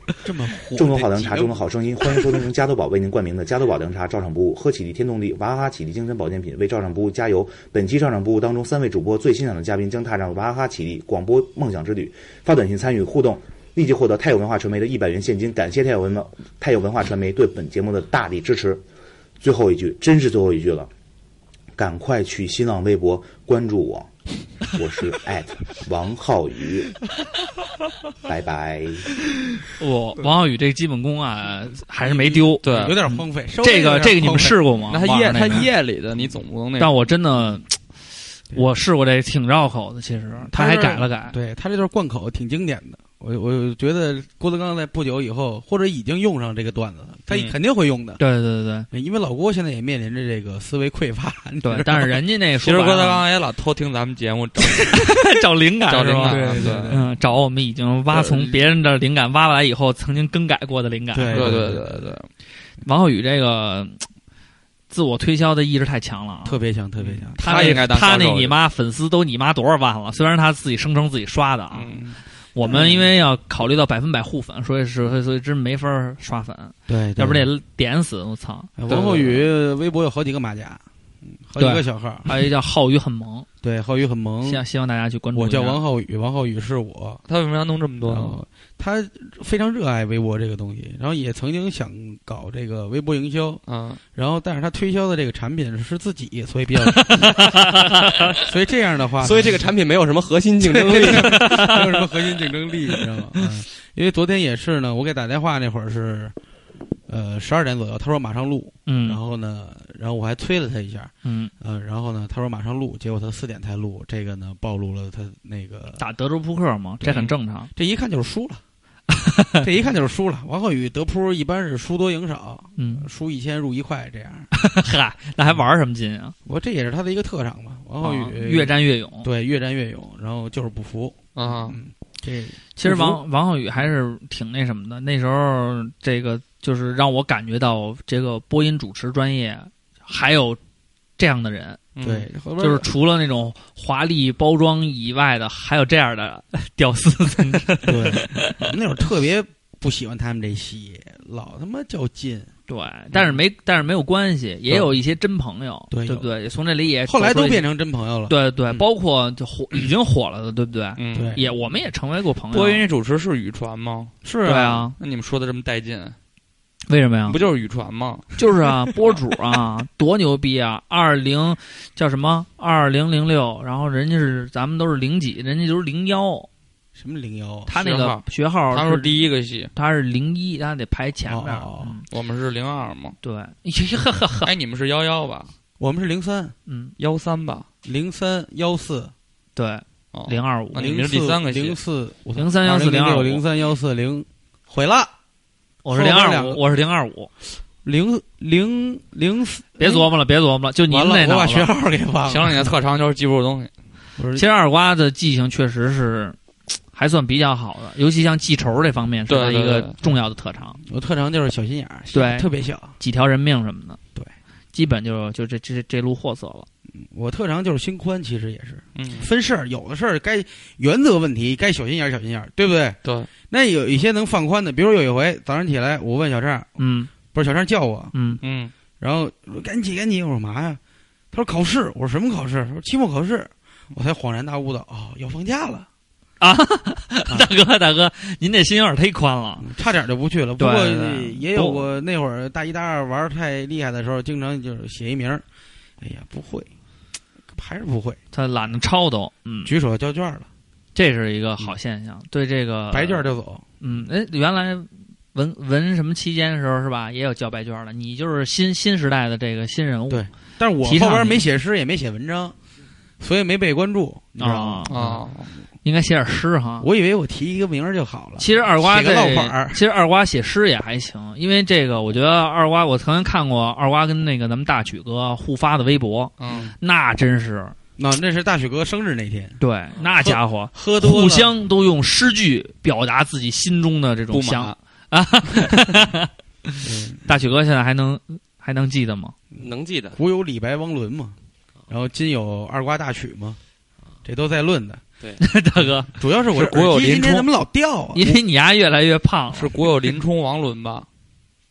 这么火，正宗好凉茶，正宗好声音，欢迎收听由加多宝为您冠名的加多宝凉茶，照常不误，喝起立天动力，娃哈哈起立精神保健品，为照常不误加油。本期照常不误当中，三位主播最欣赏的嘉宾将踏上娃哈哈起立广播梦想之旅，发短信参与互动，立即获得太有文化传媒的一百元现金，感谢太有文太有文化传媒对本节目的大力支持。最后一句，真是最后一句了，赶快去新浪微博关注我，我是艾特王浩宇，拜拜。我王浩宇这基本功啊还是没丢。对有点荒废。稍微这有个点这个你荒们废，试过吗？那他网夜上他那个夜里的，你总不能那但个。我真的，我试过这挺绕口的，其实他还但是改了改。对他这段贯口挺经典的。我我觉得郭德纲在不久以后，或者已经用上这个段子了，他嗯肯定会用的，对对对因为老郭现在也面临着这个思维匮乏。你对知道吗对，但是人家那其说实白郭德了纲也老偷听咱们节目，找 找灵感找是灵吧感。对对对嗯，找我们已经挖从别人的灵感挖来以后，曾经更改过的灵感。哎对对对对对，王浩宇这个嘖自我推销的意志太强了啊，特别强，特别强。他他那应该当他销那售你的妈粉丝都你妈多少万了？虽然他自己声称自己刷的啊，嗯，我们因为要考虑到百分百互粉，所以是所以真没法儿刷粉，对，要不这然得点死我操！王浩宇微博有好几个马甲，嗯好几对个小号。还有一个叫浩宇很萌，对，浩宇很萌希。望希望大家去关注一我下。叫王浩宇，啊王浩宇是我。他为什么要弄这么多然呢？后他非常热爱微博这个东西，然后也曾经想搞这个微博营销，啊，然后但是他推销的这个产品是自己，所以 比较，所以这样的话，所以这个产品没有什么核心竞争 没力。有什么核心竞争力，你知道 吗？嗯因为昨天也是呢，我给打电话那会儿是，呃，十二点左右，他说马上录，嗯，然后呢，然后我还催了他一下，嗯，呃，然后呢，他说马上录，结果他四点才录，这个呢暴露了他那个，打德州扑克嘛，这很正常。这一看就是 输了，这一看就是输了。王浩宇德扑一般是输多赢少，嗯， 输一千入一块这样，嗨，那还玩什么劲啊？我这也是他的一个特长嘛。王浩宇、啊越战越勇。对越战越勇，然后就是不服啊，嗯，这其实不服王王浩宇还是挺那什么的，那时候这个就是让我感觉到这个播音主持专业还有这样的人，嗯对，后边就是除了那种华丽包装以外的，还有这样的 屌丝。对，那会儿特别不喜欢他们这戏，老他妈较劲。对，但是没但是没有关系，也有一些真朋友，嗯对对不对？也从这里也后来走出哎都了一变成真朋友了。对对，嗯包括就火已经火了的，对不对？嗯，对也我们也成为过朋友。播音主持是语传吗？是对，啊，那你们说的这么带劲，为什么呀不？就是语传吗？就是啊，播主 啊，多牛逼啊！二零叫什么？二零零六，然后人家是咱们都是零几，人家就是零幺，什么零幺？啊他那学个号学号他说哦是第一个戏，他是零一，他得排前面。哦哦哦嗯，我们是零二嘛对， 呵呵呵，哎，你们是幺幺吧，我们是零三、嗯，幺三吧，零三、幺四、对，哦，零二五那，你零们是第三个戏零四、零三幺四啊零零二零五，三幺四零，毁了。我是后零边二两五个，我是零二五，零零零四，别琢磨了，别琢磨了，就您哎完那了，脑我把学子。号给忘行了。了，你的特长就是记不住东西。不其是，实二瓜的记性确实是还算比较好的，尤其像记仇这方面是他对对一个对重要的特长。我特长就是小心眼儿，对特别小。几条人命什么的，对，基本就就这这这路货色了。我特长就是心宽，其实也是嗯，分事儿，有的事儿该原则问题该小心眼儿，小心眼儿，对不对？对，那有一些能放宽的，比如有一回早上起来，我问小畅，嗯不是小畅叫我，嗯嗯，然后我说赶紧赶紧，我说嘛呀？他说考试，我说什么考试？他说期末考试，我才恍然大悟到，哦，要放假了，啊， 大哥大哥，您这心有点忒宽了。嗯差点就不去了。不对过啊对对也有过那会儿大一大二玩太厉害的时候，经常就是写一名儿，哎呀不会，还是不会，他懒得抄都，嗯，举手交卷了，这是一个好现象。对这个嗯白卷，就走。嗯，哎，原来文文什么期间的时候是吧，也有交白卷的。你就是新新时代的这个新人物，对但是我提倡后边你没写诗，也没写文章，所以没被关注，你知道吗啊？哦，应该写点诗哈。我以为我提一个名儿就好了。啊其实二瓜写个这落款儿，其实二瓜写诗也还行，因为这个，我觉得二瓜，我曾经看过二瓜跟那个咱们大曲哥互发的微博，嗯，那真是那那是大许哥生日那天，对，那家伙喝多了互相都用诗句表达自己心中的这种不想满。啊。 大曲哥现在还能还能记得吗？ 能记得，古有李白、汪伦嘛，哦然后今有二瓜大曲嘛，这都在论的。大哥，主要是我是古有耳机林今天冲怎么老掉啊？因为你丫越来越胖了，是古有林冲王伦吧？